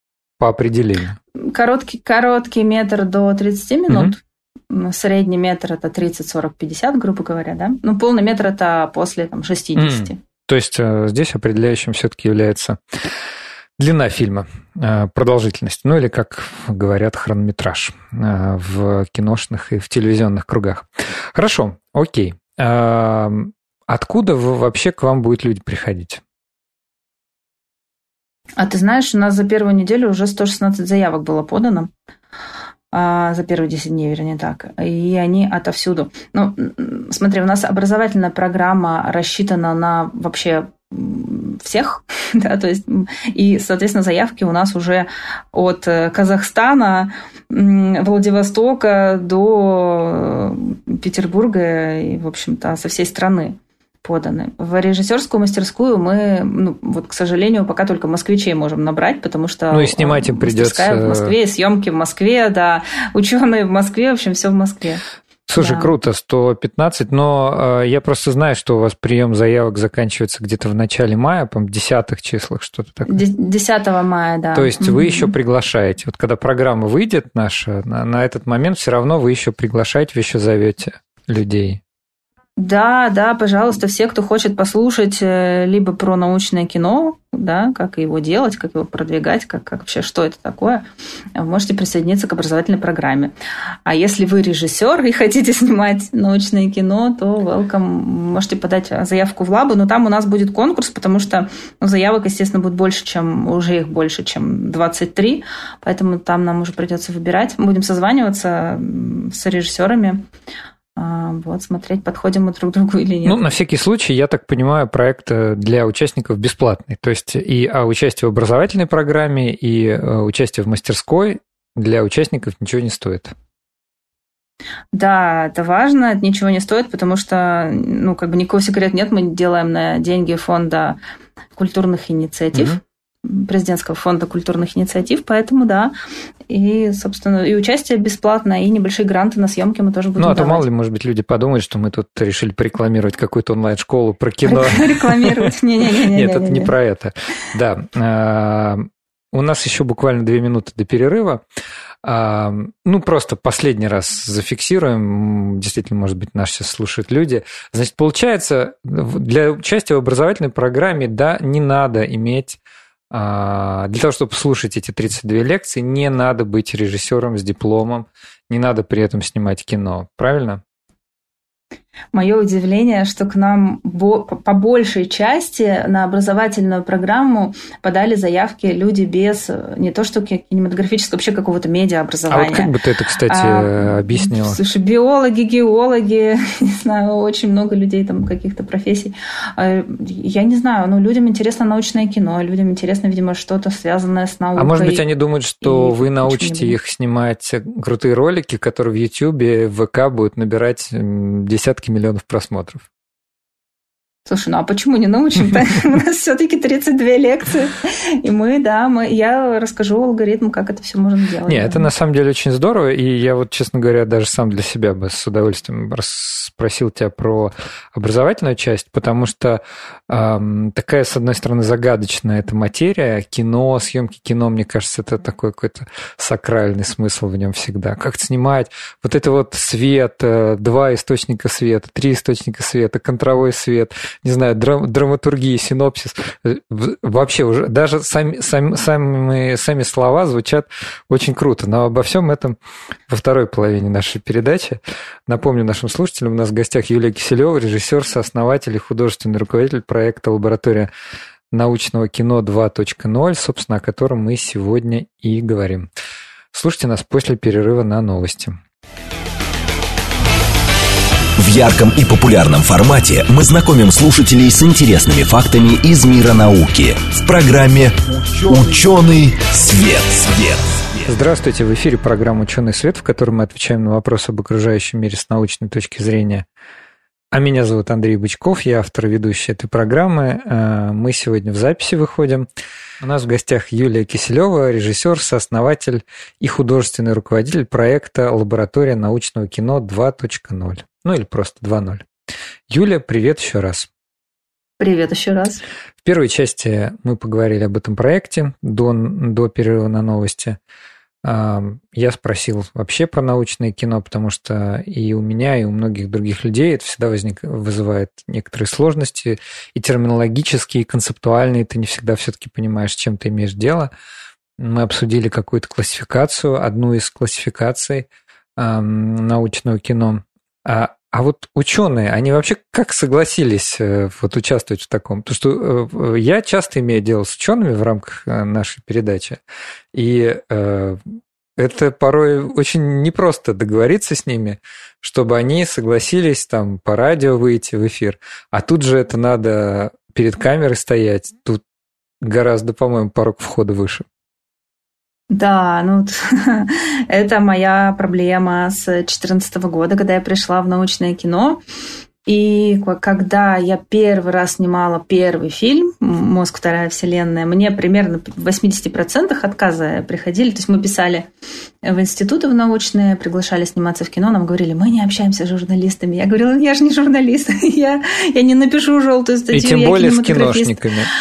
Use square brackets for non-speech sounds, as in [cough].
по определению? Короткий, короткий метр до 30 минут. Угу. Средний метр это 30, 40, 50, грубо говоря, да? Ну, полный метр это после там, 60. Mm. То есть э, здесь определяющим все-таки является Длина фильма, э, продолжительность, ну или, как говорят, хронометраж э, в киношных и в телевизионных кругах. Хорошо, окей. Э, откуда вообще к вам будут люди приходить? А ты знаешь, у нас за первую неделю уже 116 заявок было подано. А, за первые 10 дней, вернее так. И они отовсюду. Ну, смотри, у нас образовательная программа рассчитана на вообще всех, [laughs] да, то есть, и, соответственно, заявки у нас уже от э, Казахстана, Владивостока до э, Петербурга и, в общем-то, со всей страны поданы. В режиссерскую мастерскую мы, ну, вот, к сожалению, пока только москвичей можем набрать, потому что... Ну и снимать им придется... в Москве, съемки в Москве, да, ученые в Москве, в общем, все в Москве. Слушай, да. круто, 115, но э, я просто знаю, что у вас прием заявок заканчивается где-то в начале мая, по-моему, десятых числах, что-то такое. 10 мая, да. То есть mm-hmm. вы еще приглашаете. Вот когда программа выйдет наша, на, на этот момент все равно вы еще приглашаете, вы еще зовете людей. Да, да, пожалуйста, все, кто хочет послушать э, либо про научное кино, да, как его делать, как его продвигать, как, как вообще, что это такое, можете присоединиться к образовательной программе. А если вы режиссер и [laughs] хотите снимать научное кино, то welcome, можете подать заявку в лабу, но там у нас будет конкурс, потому что ну, заявок, естественно, будет больше, чем уже их больше, чем 23, поэтому там нам уже придется выбирать. Мы будем созваниваться с режиссерами, а, вот, смотреть, подходим мы друг другу или нет. Ну, на всякий случай, я так понимаю, проект э, для участников бесплатный. То есть и а участие в образовательной программе, и э, участие в мастерской для участников ничего не стоит. Да, это важно, это ничего не стоит, потому что, ну, как бы никакого секрета нет, мы делаем на деньги фонда культурных инициатив. Угу президентского фонда культурных инициатив, поэтому да. И, собственно, и участие бесплатное, и небольшие гранты на съемки мы тоже будем Ну, а то мало ли, может быть, люди подумают, что мы тут решили порекламировать какую-то онлайн-школу про кино. [laughs] Рекламировать? Не-не-не. Нет, это не про это. Да. А, у нас еще буквально две минуты до перерыва. А, ну, просто последний раз зафиксируем. Действительно, может быть, нас сейчас слушают люди. Значит, получается, для участия в образовательной программе, да, не надо иметь для того, чтобы слушать эти 32 лекции, не надо быть режиссером с дипломом, не надо при этом снимать кино. Правильно? Мое удивление, что к нам по большей части на образовательную программу подали заявки люди без не то что кинематографического, вообще какого-то медиаобразования. А вот как бы ты это, кстати, а, объяснила? Слушай, биологи, геологи, [laughs] не знаю, очень много людей там каких-то профессий. А, я не знаю, ну, людям интересно научное кино, людям интересно, видимо, что-то связанное с наукой. А может быть, они думают, что вы научите их снимать крутые ролики, которые в YouTube, в ВК будут набирать десятки десятки миллионов просмотров. Слушай, ну а почему не научим-то? [laughs] [laughs] У нас все-таки 32 лекции. И мы, да, мы, я расскажу алгоритм, как это все можно делать. Не, это на самом деле очень здорово. И я вот, честно говоря, даже сам для себя бы с удовольствием спросил тебя про образовательную часть, потому что эм, такая, с одной стороны, загадочная эта материя. Кино, съемки кино, мне кажется, это такой какой-то сакральный смысл в нем всегда. Как снимать вот это вот свет, э, два источника света, три источника света, контровой свет – не знаю, драм, драматургии, синопсис. Вообще уже даже сами, сами, сами, сами слова звучат очень круто. Но обо всем этом во второй половине нашей передачи. Напомню нашим слушателям, у нас в гостях Юлия Киселева, режиссер, сооснователь и художественный руководитель проекта «Лаборатория научного кино 2.0», собственно, о котором мы сегодня и говорим. Слушайте нас после перерыва на новости. В ярком и популярном формате мы знакомим слушателей с интересными фактами из мира науки в программе «Ученый свет». свет. Здравствуйте, в эфире программа «Ученый свет», в которой мы отвечаем на вопросы об окружающем мире с научной точки зрения. А меня зовут Андрей Бычков, я автор ведущей этой программы. Э, мы сегодня в записи выходим. У нас в гостях Юлия Киселева, режиссер, сооснователь и художественный руководитель проекта «Лаборатория научного кино 2.0». Ну или просто 2.0. Юля, привет еще раз. Привет еще раз. В первой части мы поговорили об этом проекте до, до перерыва на новости. Я спросил вообще про научное кино, потому что и у меня, и у многих других людей это всегда возник, вызывает некоторые сложности, и терминологические, и концептуальные. Ты не всегда все-таки понимаешь, с чем ты имеешь дело. Мы обсудили какую-то классификацию, одну из классификаций научного кино. А, а вот ученые, они вообще как согласились э, вот участвовать в таком? Потому что э, я часто имею дело с учеными в рамках э, нашей передачи, и это порой очень непросто договориться с ними, чтобы они согласились там по радио выйти в эфир. А тут же это надо перед камерой стоять. Тут гораздо, по-моему, порог входа выше. Да, ну [laughs] это моя проблема с 2014 года, когда я пришла в научное кино. И когда я первый раз снимала первый фильм «Мозг. Вторая вселенная», мне примерно в 80% отказа приходили. То есть мы писали в институты в научные, приглашали сниматься в кино, нам говорили, мы не общаемся с журналистами. Я говорила, я же не журналист, [laughs] я, я не напишу желтую статью. И тем более с киношниками.